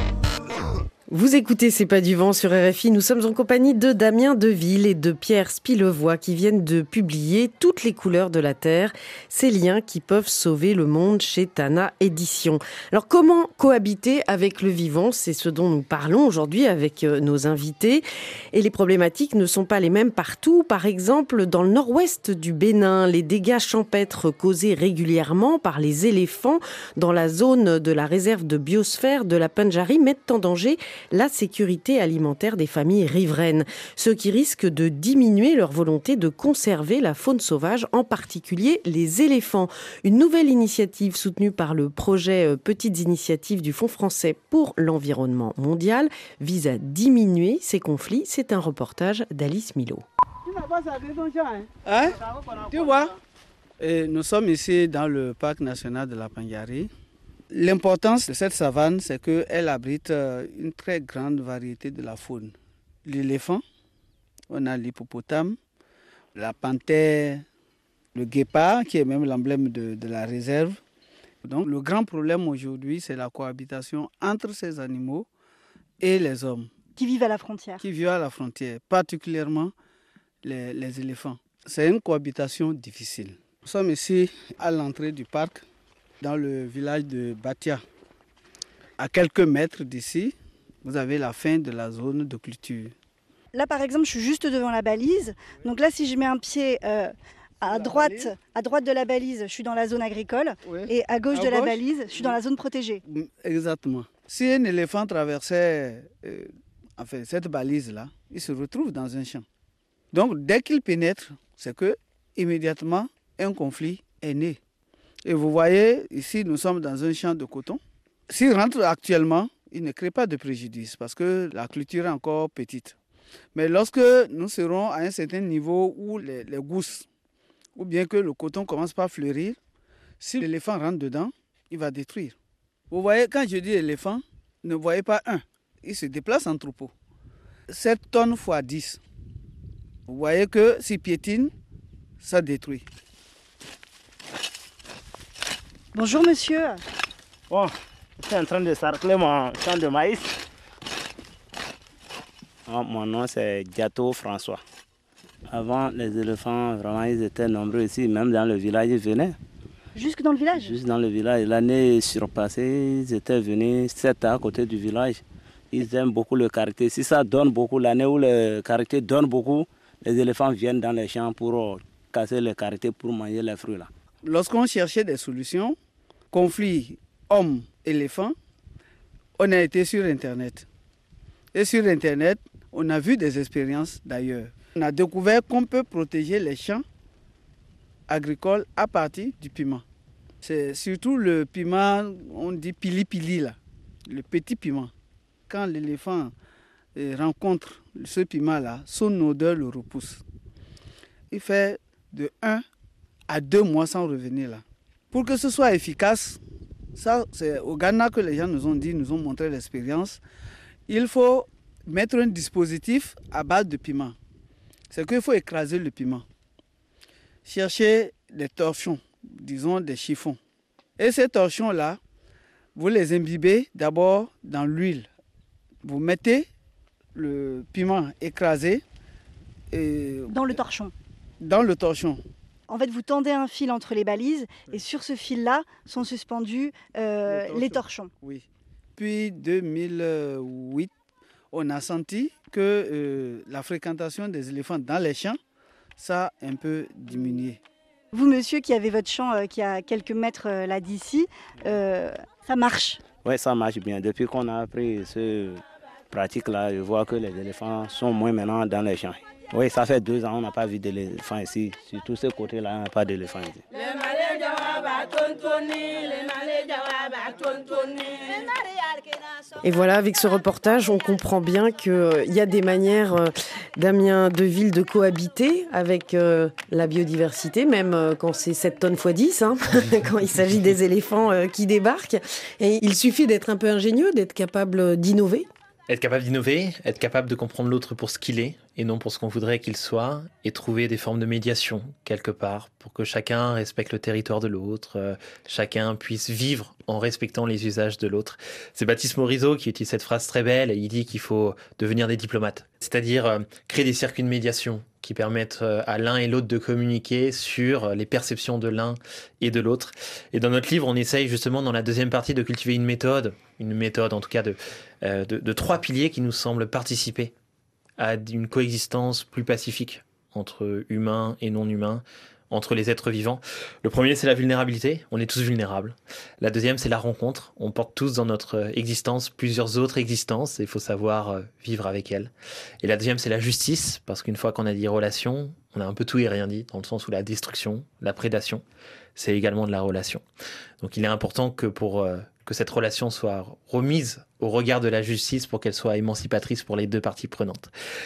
Vous écoutez C'est pas du vent sur RFI. Nous sommes en compagnie de Damien Deville et de Pierre Spilevoix qui viennent de publier Toutes les couleurs de la Terre, ces liens qui peuvent sauver le monde chez Tana Édition. Alors comment cohabiter avec le vivant? C'est ce dont nous parlons aujourd'hui avec euh, nos invités. Et les problématiques ne sont pas les mêmes partout. Par exemple, dans le nord-ouest du Bénin, les dégâts champêtres causés régulièrement par les éléphants dans la zone de la réserve de biosphère de la Panjari mettent en danger la sécurité alimentaire des familles riveraines, ce qui risque de diminuer leur volonté de conserver la faune sauvage, en particulier les éléphants. Une nouvelle initiative soutenue par le projet euh, Petites initiatives du Fonds français pour l'environnement mondial vise à diminuer ces conflits. C'est un reportage d'Alice Milo. Hein? Tu vois? Et Nous sommes ici dans le parc national de la Pangari. L'importance de cette savane, c'est qu'elle abrite euh, une très grande variété de la faune. L'éléphant, on a l'hippopotame, la panthère, le guépard, qui est même l'emblème de, de la réserve. Donc le grand problème aujourd'hui, c'est la cohabitation entre ces animaux et les hommes. Qui vivent à la frontière. Qui vivent à la frontière, particulièrement les, les éléphants. C'est une cohabitation difficile. Nous sommes ici à l'entrée du parc, dans le village de Batia. À quelques mètres d'ici, vous avez la fin de la zone de culture. Là, par exemple, je suis juste devant la balise. Donc là, si je mets un pied euh, à droite, à droite de la balise, je suis dans la zone agricole. Oui. Et à gauche À de la balise, je suis dans la zone protégée. Mm, Exactement. Si un éléphant traversait euh, enfin, cette balise-là, il se retrouve dans un champ. Donc, dès qu'il pénètre, c'est que immédiatement un conflit est né. Et vous voyez, ici, nous sommes dans un champ de coton. S'il rentre actuellement, il ne crée pas de préjudice parce que la culture est encore petite. Mais lorsque nous serons à un certain niveau où les, gousses, ou bien que le coton commence pas à fleurir, si l'éléphant rentre dedans, il va détruire. Vous voyez, quand je dis éléphant, ne voyez pas un. Il se déplace en troupeau. 7 tonnes fois 10. Vous voyez que s'il piétine, ça détruit. Bonjour monsieur. Bon, je suis en train de sarcler mon champ de maïs. Ah, mon nom c'est Gâteau François. Avant, les éléphants, vraiment, ils étaient nombreux ici, même dans le village, ils venaient. Jusque dans le village? Juste dans le village. L'année surpassée, ils étaient venus, sept à côté du village. Ils aiment beaucoup le caractère. Si ça donne beaucoup, l'année où le caractère donne beaucoup, les éléphants viennent dans les champs pour euh, casser le caractère pour manger les fruits là. Lorsqu'on cherchait des solutions, conflit homme-éléphant, on a été sur Internet. Et sur Internet, on a vu des expériences d'ailleurs. On a découvert qu'on peut protéger les champs agricoles à partir du piment. C'est surtout le piment, on dit pili-pili là, le petit piment. Quand l'éléphant euh, rencontre ce piment-là, son odeur le repousse. Il fait de 1 à 2 mois sans revenir là. Pour que ce soit efficace, ça c'est au Ghana que les gens nous ont dit, nous ont montré l'expérience, il faut mettre un dispositif à base de piment. C'est qu'il faut écraser le piment. Chercher des torchons, disons des chiffons. Et ces torchons-là, vous les imbibez d'abord dans l'huile. Vous mettez le piment écrasé et Dans le torchon. dans le torchon. En fait, vous tendez un fil entre les balises et sur ce fil-là sont suspendus euh, les torchons. Oui. Puis 2008, on a senti que euh, la fréquentation des éléphants dans les champs, ça a un peu diminué. Vous, monsieur, qui avez votre champ euh, qui a quelques mètres euh, là d'ici, euh, ça marche? Oui, ça marche bien. Depuis qu'on a appris ce pratique-là, je vois que les éléphants sont moins maintenant dans les champs. Oui, ça fait deux ans, on n'a pas vu d'éléphants ici. Sur tous ces côtés-là, on n'a pas d'éléphants ici. Et voilà, avec ce reportage, on comprend bien qu'il y a des manières, euh, Damien Deville, de cohabiter avec euh, la biodiversité, même euh, quand c'est 7 tonnes x 10, hein, quand il s'agit des éléphants euh, qui débarquent. Et il suffit d'être un peu ingénieux, d'être capable d'innover. Être capable d'innover, être capable de comprendre l'autre pour ce qu'il est et non pour ce qu'on voudrait qu'il soit, et trouver des formes de médiation quelque part pour que chacun respecte le territoire de l'autre, euh, chacun puisse vivre en respectant les usages de l'autre. C'est Baptiste Morisot qui utilise cette phrase très belle et il dit qu'il faut devenir des diplomates, c'est-à-dire euh, créer des circuits de médiation qui permettent euh, à l'un et l'autre de communiquer sur les perceptions de l'un et de l'autre. Et dans notre livre, on essaye justement dans la deuxième partie de cultiver une méthode, une méthode en tout cas de, euh, trois piliers qui nous semblent participer à une coexistence plus pacifique entre humains et non humains, entre les êtres vivants. Le premier, c'est la vulnérabilité. On est tous vulnérables. La deuxième, c'est la rencontre. On porte tous dans notre existence plusieurs autres existences et il faut savoir euh, vivre avec elles. Et la deuxième, c'est la justice, parce qu'une fois qu'on a dit relation, on a un peu tout et rien dit, dans le sens où la destruction, la prédation, c'est également de la relation. Donc il est important que pour euh, que cette relation soit remise au regard de la justice pour qu'elle soit émancipatrice pour les deux parties prenantes.